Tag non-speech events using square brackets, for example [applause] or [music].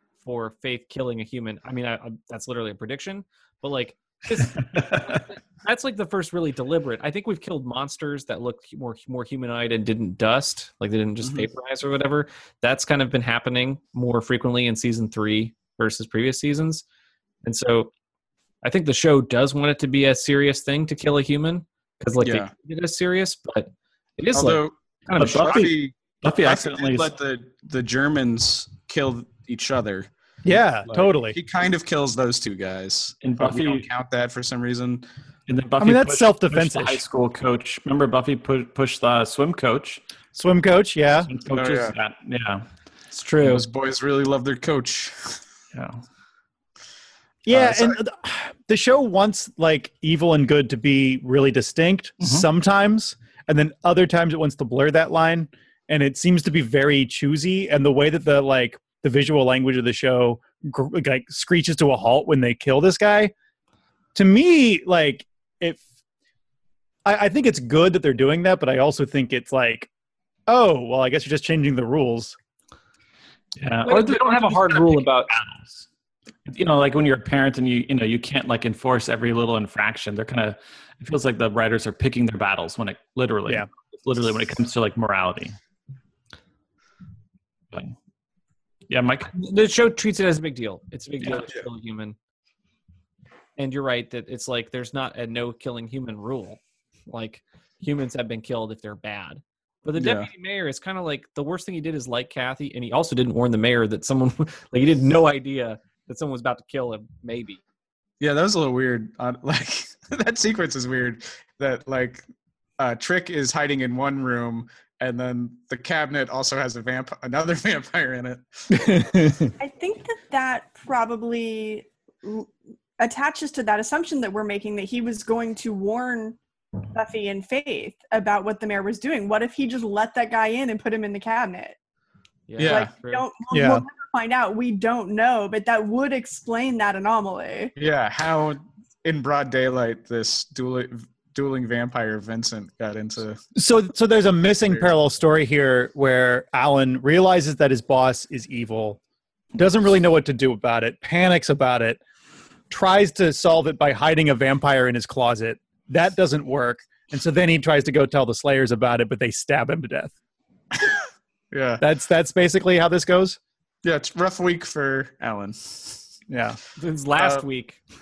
for Faith killing a human. I mean, I, I, that's literally a prediction, but like this, [laughs] that's like the first really deliberate. I think we've killed monsters that look more more humanoid and didn't dust, like they didn't just Mhm. vaporize or whatever. That's kind of been happening more frequently in season three versus previous seasons, and so I think the show does want it to be a serious thing to kill a human because like Yeah. they keep serious, but it is although like kind of a But. Buffy- Buffy, Buffy Buffy accidentally. did let the the Germans kill each other. Yeah, Like, totally. He kind of kills those two guys. And But we Buffy- don't count that for some reason. And then Buffy mean, that's self-defense-ish. pushed the High school coach. Remember, Buffy pu- pushed the swim coach. Swim coach, yeah. Swim coaches. yeah. that- yeah. It's true. Those boys really love their coach. Yeah. Yeah, so- and th- the show wants like evil and good to be really distinct Mhm. sometimes, and then other times it wants to blur that line, and it seems to be very choosy. And the way that the like the visual language of the show gr- like screeches to a halt when they kill this guy, to me, like if I, I think it's good that they're doing that, but I also think it's like, oh well, I guess you're just changing the rules. Yeah. Or they don't have a hard rule about battles. You know, like when you're a parent and you you know you can't like enforce every little infraction. They're kind of. It feels like the writers are picking their battles when it literally, Yeah. literally when it comes to like morality. But, yeah, Mike. the show treats it as a big deal. It's a big deal Yeah. to kill a human. And you're right that it's like there's not a no killing human rule. Like humans have been killed if they're bad. But the Yeah. deputy mayor is kind of like the worst thing he did is like Cathy, and he also didn't warn the mayor that someone [laughs] like he had no idea that someone was about to kill him. Maybe Yeah, that was a little weird. Uh, [laughs] like that sequence is weird. That like uh, Trick is hiding in one room, and then the cabinet also has a vamp another [laughs] vampire in it. I think that that probably l- attaches to that assumption that we're making that he was going to warn Buffy and Faith about what the mayor was doing. What if he just let that guy in and put him in the cabinet? Yeah. Like, we don't, we'll, Yeah. we'll never find out. We don't know, but that would explain that anomaly. Yeah, how in broad daylight this dueling dueling vampire Vincent got into. so so there's a missing parallel story here where Alan realizes that his boss is evil, doesn't really know what to do about it, panics about it, tries to solve it by hiding a vampire in his closet. That doesn't work. And so then he tries to go tell the Slayers about it, but they stab him to death. [laughs] Yeah, That's that's basically how this goes. yeah, it's rough week for Alan. Yeah. Since last Uh, week.